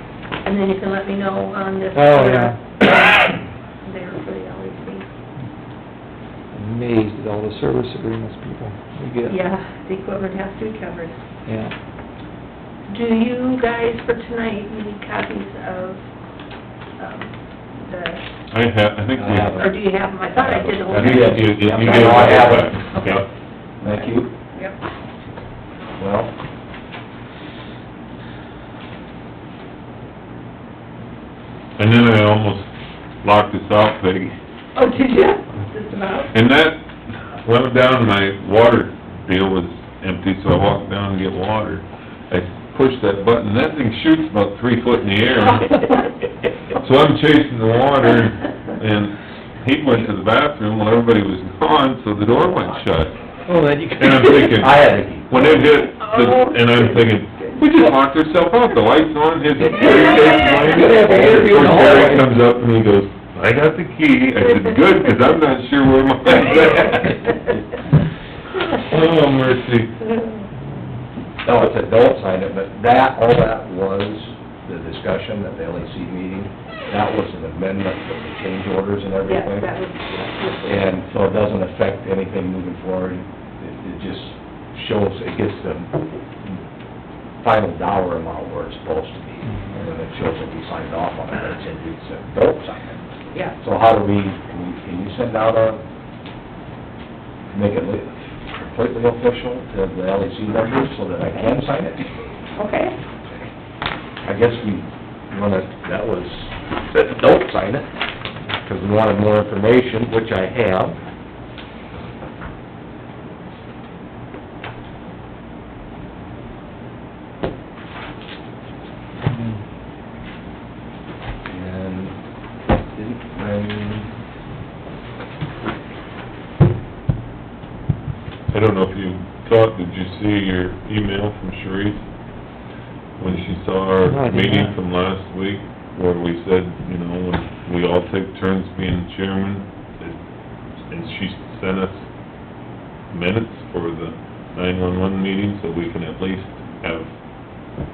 and then you can let me know on this. Oh, yeah. There for the E LEC. Amazed at all the service agreements people we get. Yeah, the equipment has to be covered. Yeah. Do you guys for tonight need copies of, um, the, I have, I think we. I have or do you have them? I thought I did the whole I think did. you, you you Yeah, gave I have it it. back, yeah. Thank you. Yep. Well, And then I almost locked this out, Peggy. Oh, did you? Just about? And that, when I went down, my water deal was empty, so I walked down to get water. I pushed that button, that thing shoots about three foot in the air. So I'm chasing the water, and he went to the bathroom while everybody was gone, so the door went shut. Well, then you And I'm thinking, I had to keep. when it hit, Oh. the- and I'm thinking, we just locked ourselves out, the light's on, his... Jerry comes up and he goes, I got the key. I said, good, 'cause I'm not sure where mine's at. Oh, mercy. Oh. No, it's adults signed it, but that, all that was, the discussion at the LEC meeting, that was an amendment of the change orders and Yes, everything. that was, yeah. And so it doesn't affect anything moving forward. It, it just shows, it gets the final dollar amount where it's supposed to be. And then it shows that he signed off on it, but it's, it's an adult signing. Yeah. So how do we, can we- can you send out a, make it li- completely official to the LEC members so that I can sign it? Okay. I guess we wanna, that was, that don't sign it, 'cause we wanted more information, which I have. And didn't, when, I don't know if you thought, did you see your email from Sharice? When she saw No, I our did meeting not. from last week, where we said, you know, when we all take turns being chairman, that- and she sent us minutes for the nine-one-one meeting, so we can at least have